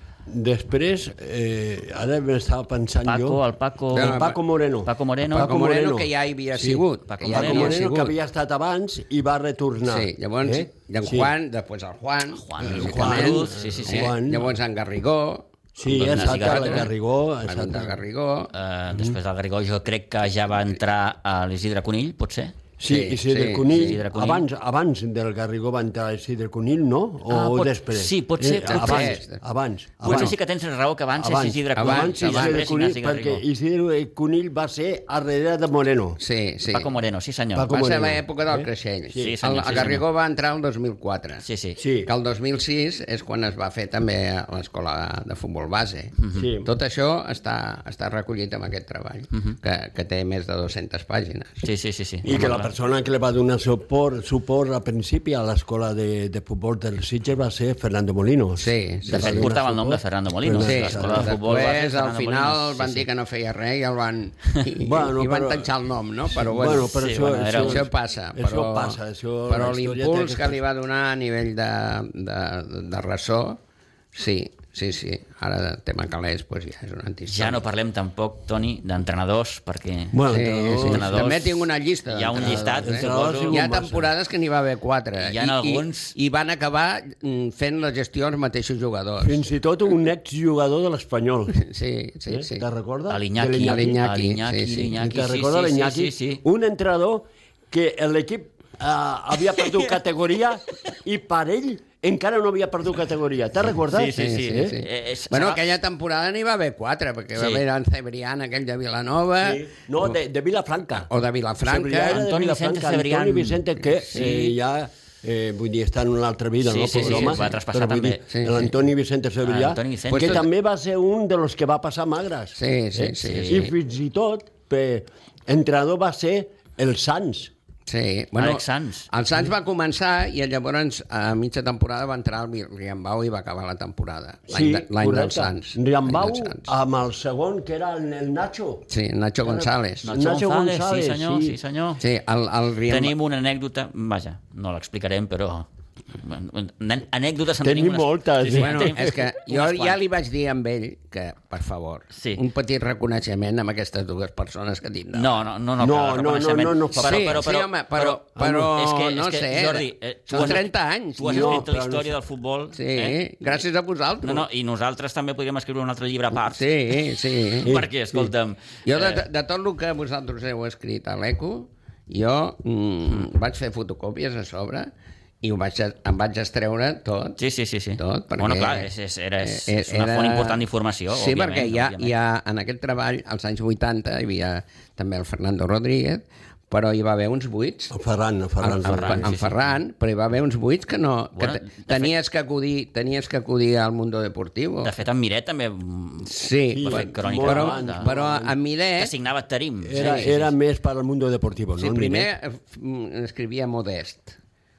Després, eh, ara estava pensant Paco, jo... el Paco- El Paco Moreno. Paco Moreno. Paco Moreno, que ja hi havia sigut. Paco que ja hi Paco havia Moreno, sigut. que havia estat abans i va retornar. Sí, llavors eh? hi ha en Sí. Juan, després el Juan. Juan, eh, el lògicament, Juan, sí, sí, sí. Juan. Llavors en Garrigó. Sí, Doncs exacte, Garrigó. el Garrigó, En exacte. de Garrigó. Uh, després del Garrigó jo crec que ja Eh, va entrar a l'Isidre Conill, potser? Sí, Sí, i Isidre sí, Conill, Isidre Conill. Abans, abans del Garrigó va entrar Isidre Conill, no? O Ah, pot- després? Eh, sí, pot ser, pot abans, ser. Abans, abans. Potser sí que tens raó que abans, és Isidre Conill. Ah, abans, i abans. Isidre després Conill, Ignasi perquè Garrigó. Isidre Conill va ser a darrere de Moreno. Sí, sí. Paco Moreno, sí senyor. Paco- Va ser Moreno. l'època del Eh? Creixell. Sí, sí, el, senyor, sí, el Garrigó va entrar el 2004. Sí, sí. Sí, Que el 2006 és quan es va fer també l'escola de futbol base. Mhm. sí. Tot això està, està recollit en aquest treball, Mhm. que, que té més de 200 pàgines. Sí, sí, sí. sí. I que la persona que le va donar suport, suport al principi a l'escola de, de futbol del Sitges va ser Fernando Molinos. Sí, sí, De fet, sí. portava el nom de Fernando Molinos. Sí, l'escola de futbol va ser després, al Fernando final, Molinos. van Sí, dir sí. que no feia res i el van, i, Bueno, i van però- tanxar el nom, no? Però, bueno, Bueno, però sí, això, bueno, era això, un- això passa. Això però, passa. Això, però la història té l'impuls aquestes- que li va donar a nivell de, de, de ressò, sí, sí, sí. Ara el tema calés pues, ja és un antihistòric. Ja no parlem tampoc, Toni, d'entrenadors, perquè... Bueno, Sí, sí. entrenadors. També tinc una llista. eh? Hi ha un llistat, Entrenadors suposo. i Hi ha Massa. temporades que n'hi va haver quatre. Hi ha alguns- I, I van acabar mm, fent la gestió els mateixos jugadors. Fins i tot un exjugador de l'Espanyol. Sí, sí, sí. Te'n recordes? A l'Iñaki. De A l'Iñaki, l'Iñaki, sí, sí. l'Iñaki, Te'n sí, recordes sí, sí, Sí, l'Iñaki? sí, Un entrenador que l'equip eh, havia perdut categoria i per ell encara no havia perdut categoria. Te'n recordes? Sí, sí, sí. sí, sí. Eh, és- bueno, serà- aquella temporada n'hi va haver quatre, perquè sí. va Sí. haver en Cebrián, aquell de Vilanova, sí. No, de, de Vilafranca. Ah, o de Vilafranca. Cebrià era de Antoni Vicente Vilafranca, Cebrián. Antoni Vicente, que Sí. sí. eh, ja... Eh, vull dir, està en una altra vida, Sí, no? sí, pobre sí, home, sí, va traspassar però vull també. dir, Sí, sí. L'Antoni Vicente Cebrià, Antoni Vicente. Pues que tot- també va ser un de los que va passar magres. Eh? Sí, sí, sí, I sí. fins i tot, per, entrenador va ser el Sants. Sí. Àlex Sanz. El Sanz va començar i llavors a mitja temporada va entrar el Riambau i va acabar la temporada. L'any de- l'any del correcte. Sanz. Riambau L'any del Sanz. amb el segon, que era el, el Nacho. Sí, Nacho González. Nacho, Nacho González, González, sí senyor, sí. sí, senyor. Sí, el, el Riambau... Tenim una anècdota, vaja, no l'explicarem, però... Nen- Anècdotes en Tenim unes- moltes. Bueno, tenim és que jo unes ja quantes. li vaig dir amb ell que, per favor, Sí. un petit reconeixement amb aquestes dues persones que tinc. davant. No, no, no, no, No, cal no, no, reconeixement. no, no fa- Sí, sí, home, però- però no sé, eh, eh, tu són has- 30 anys. Tu has No, escrit la però no història del futbol. Sí, eh? gràcies a vosaltres. No, no, i nosaltres també podríem escriure un altre llibre a part. Sí, sí. Perquè, escolta'm... Jo, de, eh, de tot el que vosaltres heu escrit a l'ECO, jo mm, vaig fer fotocòpies a sobre i ho vaig, em vaig extreure tot. Sí, sí, sí. sí. Tot, perquè, eh, Bueno, clar, és, és, era, és, és una font important d'informació, Sí, òbviament. perquè hi ha, òbviament. hi ha, en aquest treball, als anys 80, hi havia també el Fernando Rodríguez, però hi va haver uns buits El Ferran, el Ferran. en, Ferran, en, sí, sí. Ferran, però hi va haver uns buits que no... Que Bueno, te- de fet- tenies, que acudir, tenies que acudir al Mundo Deportivo. De fet, en Miret també mm, Sí, Sí, però, fet crònica però, de- però a que Milet... signava Tarim. Era, sí, sí, era sí. més per al mundo deportivo, Sí, no? primer eh, f- mm, escrivia Modest.